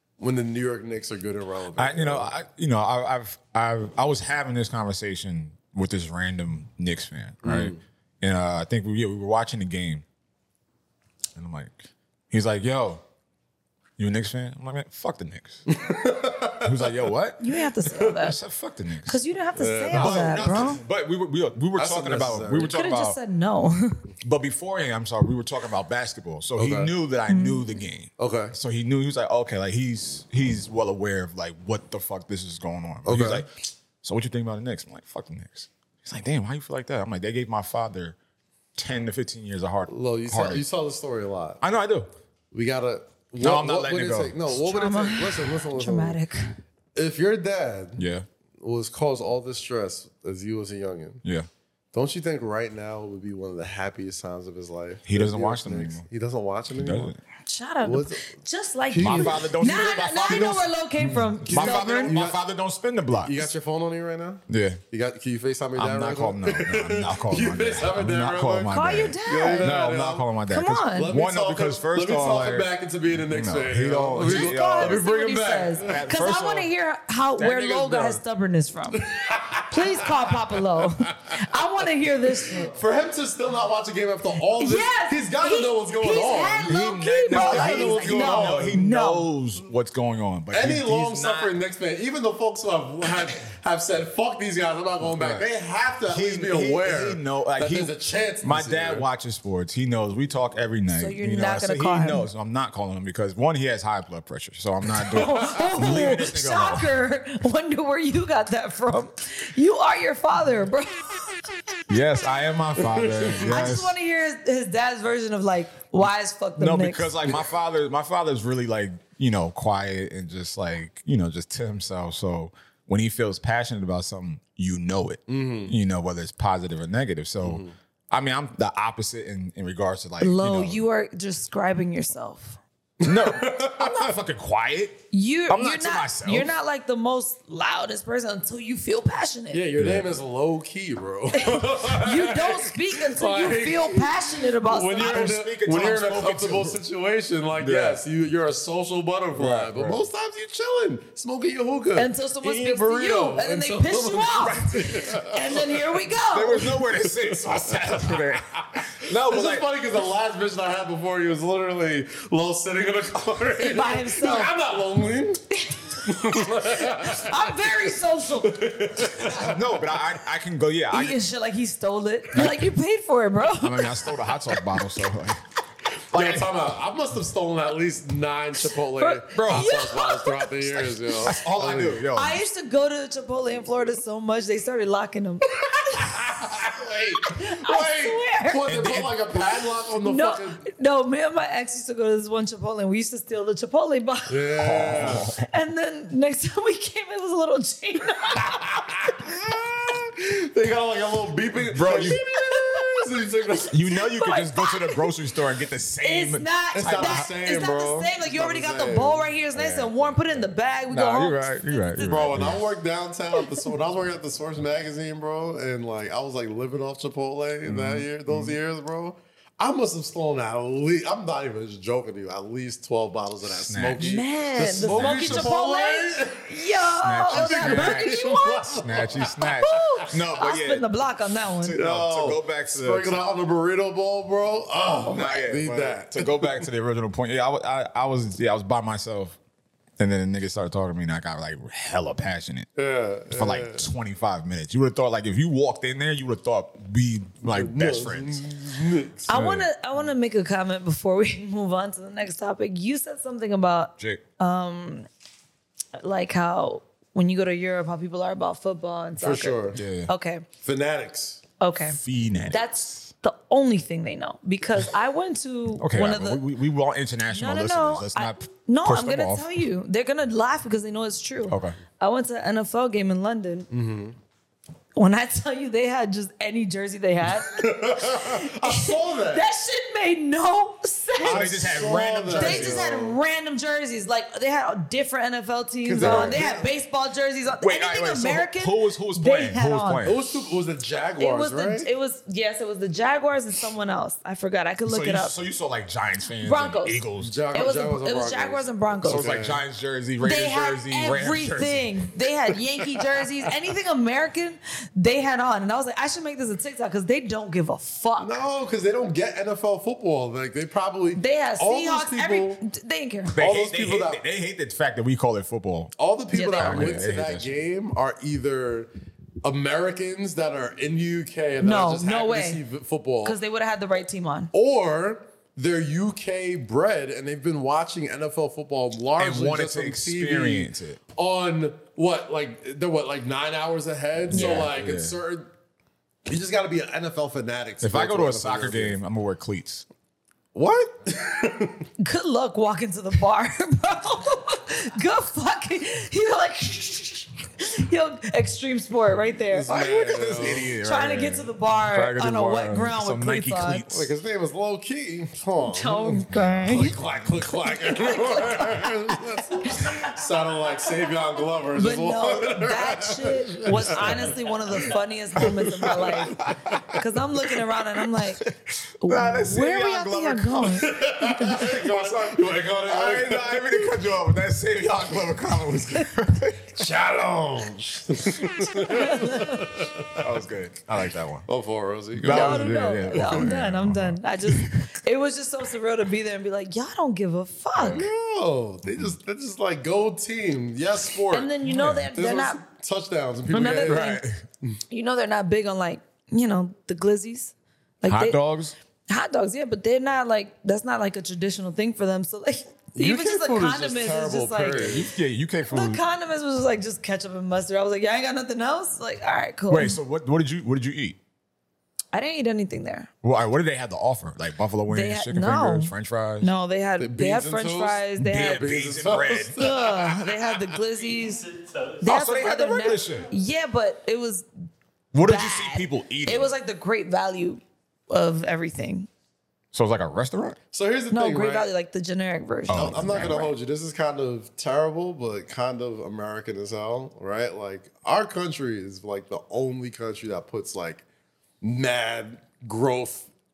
when the New York Knicks are good and relevant. I, you know, I, you know, I, I've, I've, I was having this conversation with this random Knicks fan, Mm. right? And uh, I think we, yeah, we were watching the game, and I'm like, he's like, "Yo, you a Knicks fan?" I'm like, "Man, fuck the Knicks." he was like, "Yo, what?" You didn't have to say all I that. said, "Fuck the Knicks." Because you didn't have to say all that, bro. But we were we were, we were That's talking about we unnecessary. were You Could talking have about just said no. but beforehand, I'm sorry, we were talking about basketball. So he Okay. knew that I knew Mm-hmm. the game. Okay. So he knew he was like, "Oh, okay, like he's he's well aware of like what the fuck this is going on. He's Okay. like, so what you think about the Knicks? I'm like, fuck the Knicks. He's like, damn, how you feel like that? I'm like, they gave my father 10 to 15 years of hard. Lo, you tell, hard. you tell the story a lot. I know I do. We gotta. What, No, I'm not what letting would it go. Take? No, what would it Trauma. take? Listen, listen, listen. Traumatic. If your dad Yeah. was caused all this stress as you was a youngin, Yeah. don't you think right now would be one of the happiest times of his life? He doesn't New York watch them Mm. Knicks. anymore. He doesn't watch them anymore. Doesn't. Shut up. What's- Just like My you. father don't Now, spin I- my now father I know don't- where Lo came from. My father, Stubborn. my father don't spin the block. You got your phone on you right now. yeah. You got? Can you Facetime your dad? I'm not right calling. now? No, no, I'm not calling You my missed dad. out I'm there, not right? calling my Call dad. your dad. No, I'm not calling my dad. Come 'cause- on. Let me One, no, talk because him- first let me off, talk him like, back into being a Knicks no, fan. he yo. don't- Let me he go- Just Yo, call him let me and see bring what him he back. says. That Because first I want to off- hear how where nigga's Lo got dumb. his stubbornness from. Please call Papa Lo. I want to hear this shit. For him to still not watch a game after all this, Yes, he's got to he- know what's going he's on. had low He- key, bro. no, Like, he he's like, knows what's going no, on. He knows what's going on. But Any he- he's long not- suffering Knicks fan, even the folks who have, have have said "fuck these guys," I'm not going back. Right. They have to at he- least be he- aware. He, know, like that he, there's a chance. My this dad year. watches sports. He knows. We talk every night. you're you know, not gonna so call he him? knows. I'm not calling him because one, he has high blood pressure, so I'm not doing. I'm leaving Oh, this nigga alone. shocker. Wonder where you got that from. You are your father, bro. Yes, I am my father. Yes. I just want to hear his, his dad's version of like, why is fuck the no, Knicks? because like my father, my father's really like you know quiet and just like you know just to himself. So when he feels passionate about something, you know it. Mm-hmm. You know whether it's positive or negative. So I mean, I'm the opposite in, in regards to like Lo, know- you are describing yourself. no, I'm not fucking quiet. You, I'm not you're to myself. You're not like the most loudest person until you feel passionate. Yeah, your name is low key, bro. You don't speak until Like- you feel passionate about when you're in something. speak a, until when you're in I'm a spoken comfortable to. situation, like Yeah. yes, you you're a social butterfly, Right, but right. most times you're chilling, smoking your hookah Until someone eating your speaks to you, burrito, and then they until piss you someone- off, and then here we go. There was nowhere to sit, so I sat up there. No, but This like, is funny because the last vision I had before you was literally Lo sitting in a corner By himself. I'm not lonely. I'm very social. no, but I, I I can go. Yeah, I, Eating shit like he stole it. Like you paid for it, bro. I mean, I stole the hot sauce bottle, so Yo, like, time out. I must have stolen at least nine Chipotle Bro. hot sauce Yo. bottles throughout the years, yo. that's all Oh, I do. Yo, I used to go to Chipotle in Florida so much they started locking them. Wait, I swear. What, they put like a padlock on the No, fucking. no, me and my ex used to go to this one Chipotle and we used to steal the Chipotle box. Yeah. Oh. And then next time we came, it was a little chain. they got like a little beeping. Bro, like, you- beep, beep, beep, beep, beep, beep. you know you can just go to the grocery store and get the It's same. not, not the that- same, it's not bro. the same. Like It's you not already the got same. the bowl right here. It's nice and warm. Put it in the bag. We go Nah, home. you're right. You're right. You're Bro, right. when I worked downtown at the when I was working at the Source magazine, bro, and like I was like living off Chipotle in Mm-hmm. that year, those years, bro. I must have stolen at least. I'm not even just joking to you. At least twelve bottles of that Snatch. smoky, Man, the smoky Chipotle. Yo, that Burger King one. Snatch, you snatch. No, I'll but Oh, yeah. spin the block on that to, one. no, Yo, to go back to Sprinkle that on the burrito bowl, bro. Oh, Nah, yeah, need but that. To go back to the original point, yeah, I, wa- I, I was yeah, I was by myself, and then the nigga started talking to me, and I got like hella passionate yeah, for like 25 minutes. You would have thought like if you walked in there, you would have thought we like best friends. Mix. I wanna I wanna make a comment before we move on to the next topic. You said something about Jake, like how when you go to Europe, how people are about football and for soccer. sure. yeah, yeah. Okay. Fanatics. Okay. Phoenix. That's the only thing they know because I went to okay. one I- of the. we, we, we were all no, international no, listeners. no. Let's I- not. no, push I'm them gonna off. tell you, they're gonna laugh because they know it's true. Okay. Mm-hmm. I went to an NFL game in London. When I tell you they had just any jersey they had, I saw that. that shit made no sense. So Oh, they just had saw random that. They jerseys. just had random jerseys. Like they had different NFL teams they- on. They had baseball jerseys on. Wait, Anything wait, wait, so American. who was- who was they playing? Who had was on. playing? It was, it was the Jaguars, It was the. right? It was yes. It was the Jaguars and someone else. I forgot. I could look so, it you, up. so you saw like Giants fans, Broncos. and Eagles. So Jag- it was. Jaguars and it Broncos. was Jaguars and it Broncos. was like Okay. Giants jersey, Raiders they had jersey, Rams jersey. everything. They had Yankee jerseys, anything American, they had on. And I was like, I should make this a TikTok because they don't give a fuck. No, because they don't get NFL football. Like they probably They had all those Seahawks. every people- they didn't care. They All hate- those they people hate- that- they hate the fact that we call it football. all the people Yeah, that they went are. to Yeah, that yeah. game are either Americans that are in the UK and that No, are just no happy way. to see v- football, Because they would have had the right team on. or they're UK bred and they've been watching NFL football largely And wanted just to from TV experience it. on what like they're what like nine hours ahead. Yeah, so like yeah. it's certain. You just got to be an NFL fanatic. If I go to an a NFL soccer game, I'm gonna wear cleats. what? Good luck walking to the bar, bro. Good fucking. You know, like, yo, extreme sport right there. Like, Look at this idiot Trying right to here. get to the bar Trying to get to on the a bar wet ground some with Nike cleats. Like his name is Low Key. Huh. Okay. Click clack, click clack. Sounded like Savion Glover. But no, that shit was honestly one of the funniest moments of my life. Because I'm looking around and I'm like, that's where Savion we out there Glover going? I ain't, I ain't mean to cut you off, but that Savion Glover comment was good. Challenge. That was good. I like that one. Go Oh, for it, Rosie. That No, was- no, yeah, no. yeah, No, I'm okay. done. I'm done. I just, it was just so surreal to be there and be like, y'all don't give a fuck. No, they just they're just like gold team. Yes, sport. And then you know they're, This they're was not, touchdowns and people Another get thing- you know they're not big on like, you know, the glizzies. Like Hot they, dogs. hot dogs, yeah, but they're not like that's not like a traditional thing for them. So like even UK just the food is just condiments is terrible, just like period. Yeah, UK the food. condiments was just like just ketchup and mustard. I was like, yeah, I ain't got nothing else. Like, all right, cool. Wait, so what? What did you? What did you eat? I didn't eat anything there. Well, all right, what did they have to offer? Like buffalo wings, They had- chicken no. fingers, French fries. No, they had they beans had and French toast? fries. They yeah, had beans beans and and bread. ugh, they had the glizzies. They Oh, so they some had the other regular na- shit. Yeah, but it was What did you see bad. people eating? It was like the great value of everything. so. It was like a restaurant. So here's the No, thing, great right? value, like the generic version. Oh, I'm- I'm not gonna hold you. This is kind of terrible, but kind of American as hell, right? Like our country is like the only country that puts like mad growth